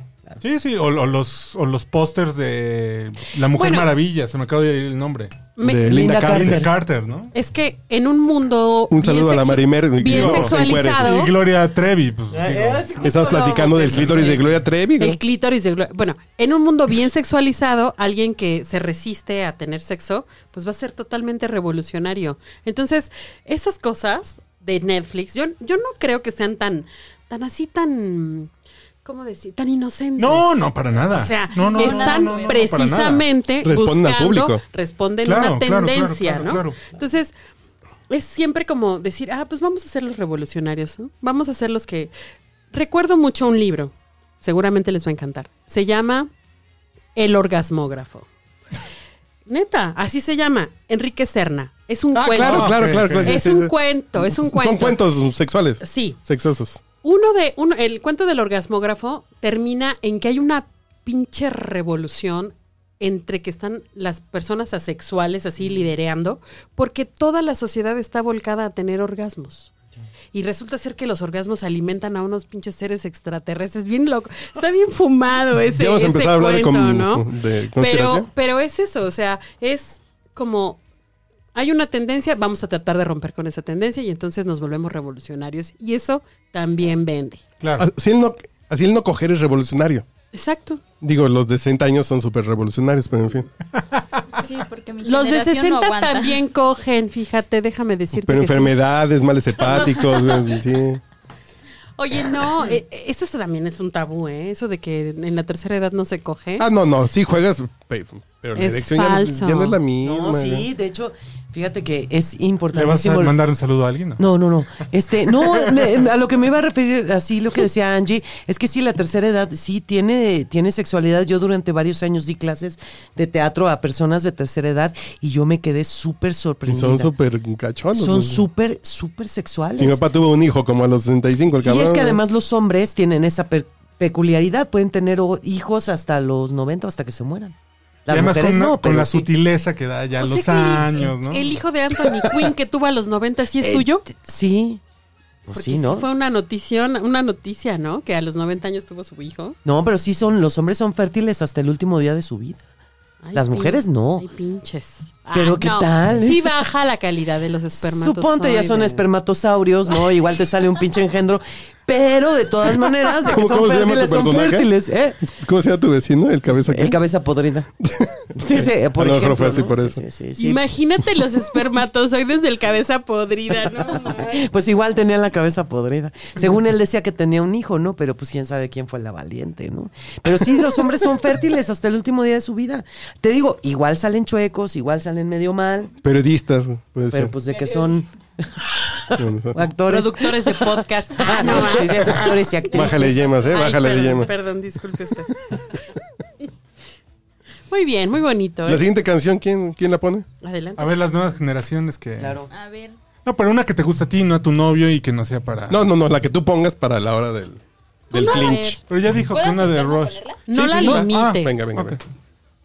Sí, sí, o, o los, o los pósters de La Mujer Bueno. Maravilla, se me acaba de ir el nombre. Me- De Linda Linda Carter. Carter. Linda Carter, ¿no? Es que en un mundo Un bien saludo a la sexu- Marimer, mi bien querido Y sexualizado, Gloria Trevi. pues, Ah, digo, Estamos platicando del clítoris de Gloria Trevi, güey. el clítoris de Gloria- Bueno, en un mundo bien sexualizado, alguien que se resiste a tener sexo, pues va a ser totalmente revolucionario. Entonces, esas cosas de Netflix, yo, yo no creo que sean tan, tan así, tan, ¿cómo decir? Tan inocentes. no, no, para nada. O sea, Ah, No, no, no, están no, no, no, para nada. precisamente Responden al buscando- público. responden Claro, una claro, claro, tendencia, claro, ¿no? claro. Entonces, es siempre como decir, ah, pues vamos a ser los revolucionarios, ¿no? Vamos a ser los que... Recuerdo mucho un libro, seguramente les va a encantar. Se llama El orgasmógrafo. Neta, así se llama, Enrique Serna. Es un Ah, cuento. claro, Ah, claro, ok, claro. ok. claro, sí, Es sí, un sí. cuento, es un Son cuento. cuentos sexuales. Sí. Sexosos. Uno de uno, el cuento del orgasmógrafo termina en que hay una pinche revolución entre que están las personas asexuales así lidereando, porque toda la sociedad está volcada a tener orgasmos. Y resulta ser que los orgasmos alimentan a unos pinches seres extraterrestres. Bien loco. Está bien fumado ese, Ya vamos a ese empezar a hablar de cuento, con- ¿no? de conspiración. pero, pero es eso. O sea, es como hay una tendencia, vamos a tratar de romper con esa tendencia y entonces nos volvemos revolucionarios. Y eso también vende. Claro. Ah, Así el no, así el no coger es revolucionario. Exacto. Digo, los de 60 años son súper revolucionarios, pero en fin. Sí, porque mi Los de generación no 60 aguanta. también cogen, fíjate, déjame decirte. Pero que sí. enfermedades, males hepáticos, güey, sí. Oye, no, eh, eh, eso es- también es un tabú, ¿eh? Eso de que en la tercera edad no se coge. Ah, no, no, sí juegas, pe- pero la Es dirección ya, no- falso. ya no es la misma. ¿eh? No, sí, de hecho, fíjate que es eh. ¿Le vas a importantísimo. mandar un saludo a alguien? No. No, no, no. Este, no, me- a lo que me iba a referir, así lo que decía Angie, es que sí, la tercera edad sí tiene, tiene sexualidad. Yo durante varios años di clases de teatro a personas de tercera edad y yo me quedé súper Y sorprendida. son súper cachones. Son súper, súper sexuales. Mi papá tuvo un hijo como a los 65, el Y cabrón. es que ¿no? además los hombres tienen esa per- peculiaridad, pueden tener o- hijos hasta los 90 o hasta que se mueran. Y Las además mujeres con, no, con pero la sí. sutileza que da ya O los sea que el- años, ¿no? El hijo de Anthony Quinn que tuvo a los 90, ¿sí es suyo? Eh, t- sí. Pues Porque sí, ¿no? fue una noticia, una noticia, ¿no? Que a los 90 años tuvo su hijo. No, pero sí son, los hombres son fértiles hasta el último día de su vida. Ay, Las mujeres no. Ay, pinches. Pero Ay, ¿qué tal, eh? Sí baja la calidad de los espermatozoides. Suponte ya son espermatosaurios, ¿no? Igual te sale un pinche engendro, pero de todas maneras, de que ¿Cómo- son cómo se llama tu fértiles, son personaje? fértiles, ¿eh? ¿Cómo se llama tu vecino? El cabeza Eh, ah, El que cabeza podrida. Sí, sí, por A lo mejor ejemplo, fue así ¿no? por Sí, eso. sí, sí, sí. Imagínate los espermatozoides del cabeza podrida, ¿no? Ay, Pues igual tenía la cabeza podrida. Según él decía que tenía un hijo, ¿no? Pero pues quién sabe quién fue la valiente, ¿no? Pero sí, los hombres son fértiles hasta el último día de su vida. Te digo, igual salen chuecos, igual salen medio mal, Periodistas, puede pero ser. pues de que son Bueno, actores. Productores de podcast. Ah, no, va. Sí, sí, actores y actrices. Bájale yemas, ¿eh? Ay, Bájale perdón, yemas. Perdón, disculpe usted. muy bien, muy bonito. ¿eh? La siguiente canción, ¿quién, quién la pone? Adelante. A ver, las nuevas generaciones que... Claro. A ver. No, pero una que te gusta a ti, no a tu novio y que no sea para... No, no, no, la que tú pongas para la hora del, del Pues no, a clinch. Pero ya dijo que ¿Puedo una de aceptarla Rush. ponerla? No Sí, la sí, sí. Ah, eh, limites. Venga, venga, Ok. venga.